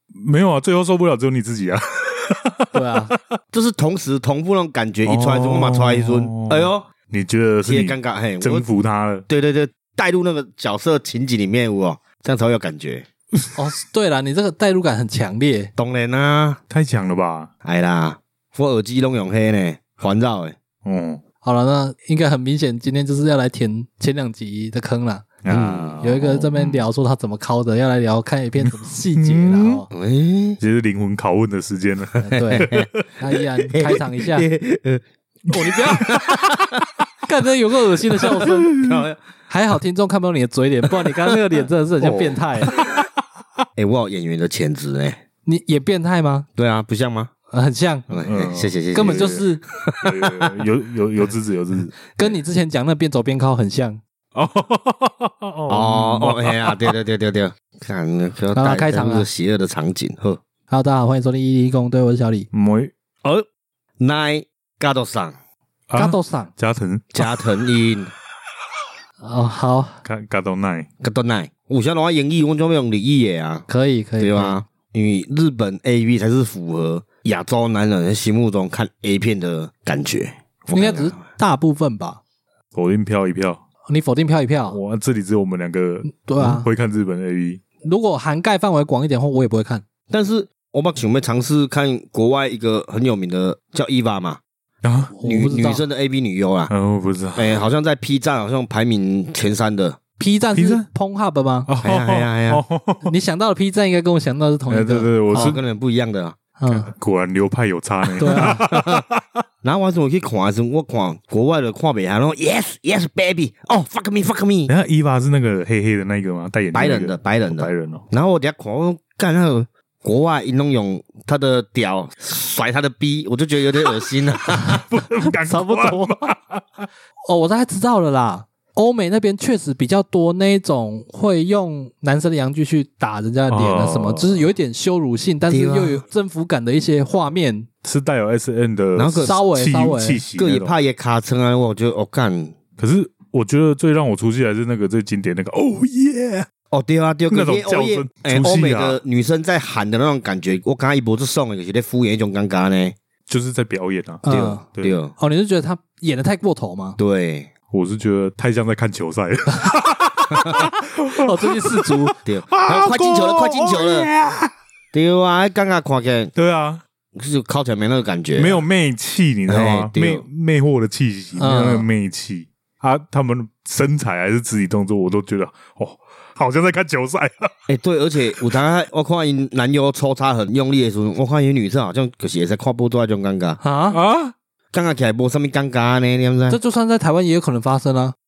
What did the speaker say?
没有啊，最后受不了只有你自己啊。对啊，就是同时同步那种感觉，一出来的时候我嘛出来一阵哦，哎呦， 你觉得是些你尴尬嘿，我征服他了？对对对，带入那个角色情景里面有哦，这样才会有感觉。哦，对了，你这个代入感很强烈。当然啦、太强了吧？啊哎啦，我耳机拢用黑呢，环绕哎诶，嗯好了，那应该很明显，今天就是要来填前两集的坑啦。嗯啊，有一个这边聊说他怎么敲的，要来聊看影片什么细节啦。哦，呃喂、这是灵魂拷问的时间 了。对，那依然开场一 下，哦，欸，你不要， 干这有个恶心的笑声。还好听众看不到你的嘴脸，不然你刚刚那个脸真的是很像变态。啊哎，我有演员的潜质哎，你也变态吗？对啊，不像吗？呃很像，嗯，谢谢谢谢，根本就是有有有有支持有支持跟你之前讲那边走边靠很像。哦哦哦哦，哎呀，对对对对对，看不要好啦带开场入啦邪恶的场景呵。 Hello，大家好，欢迎收听一一公对，我是小李。没而奈嘎多桑嘎啊豆上加藤加藤鹰哦，好，嘎嘎到奈嘎多奈，有啥拢爱英语，我就要用日语的啊，可以，可以，对吧？因为日本 A V 才是符合亚洲男人心目中看 A 片的感觉。啊可以？应该只是大部分吧。否定票一票，你否定票一哦票，哇，这里只有我们两个对啊。会看日本 A V，如果涵盖范围广一点的话，我也不会看。但是我把准备尝试看国外一个很有名的叫伊娃嘛，啊，我女不知道女生的 A V 女优啦，嗯，我不知道，哎、好像在 P 站好像排名前三的， P 站是 P 站 p o n h u b 吗？哦哎呀哎呀哎呀哦你想到的 P 站应该跟我想到的是同哎一对对个。对，我我是是跟人不一样的、啊。嗯，果然流派有差呢，对啊，然后我那时候去看的时候，我看国外的看北韩，然后 Yes Yes Baby，哦 Fuck me Fuck me，等下伊娃是那个黑黑的那个吗？戴眼镜白那人的个白人的白。人哦，然后我等下看，我说干那个国外一弄用他的屌甩他的逼，我就觉得有点恶心 了、啊。赶差不快 多。哦，我大概知道了啦。欧美那边确实比较多那一种会用男生的阳具去打人家的脸啊，哦什么，就是有一点羞辱性，但是对啊又有征服感的一些画面，是带有 S N 的然后个稍微气稍微气息个那也种怕也卡车啊，我就哦干，可是我觉得最让我出戏还是那个最经典那个哦耶，哦对啊对啊，那种个叫声欧耶哎出戏啊欧美的女生在喊的那种感觉，我刚刚一波就送了，有些在敷衍一种尴尬呢。就是在表演啊。对嗯，对对？哦，你是觉得他演的太过头吗对我是觉得太像在看球赛了，哦，最近四足， 对，啊 快进球了快进球哦了，耶对啊，刚刚看起来对啊，就是靠起来没那个感觉，没有媚气，你知道吗啊哎？对魅哦魅惑的气息，没有那个媚气。啊，他们身材还是肢体动作，我都觉得哦，好像在看球 赛啊。哎、对，而且有当我看因男优抽插很用力的时候，我看因女生好像可是也在跨步都那种尴尬， 啊，啊尴尬起来无什么尴尬呢，你知不这知？就算在台湾也有可能发生啊。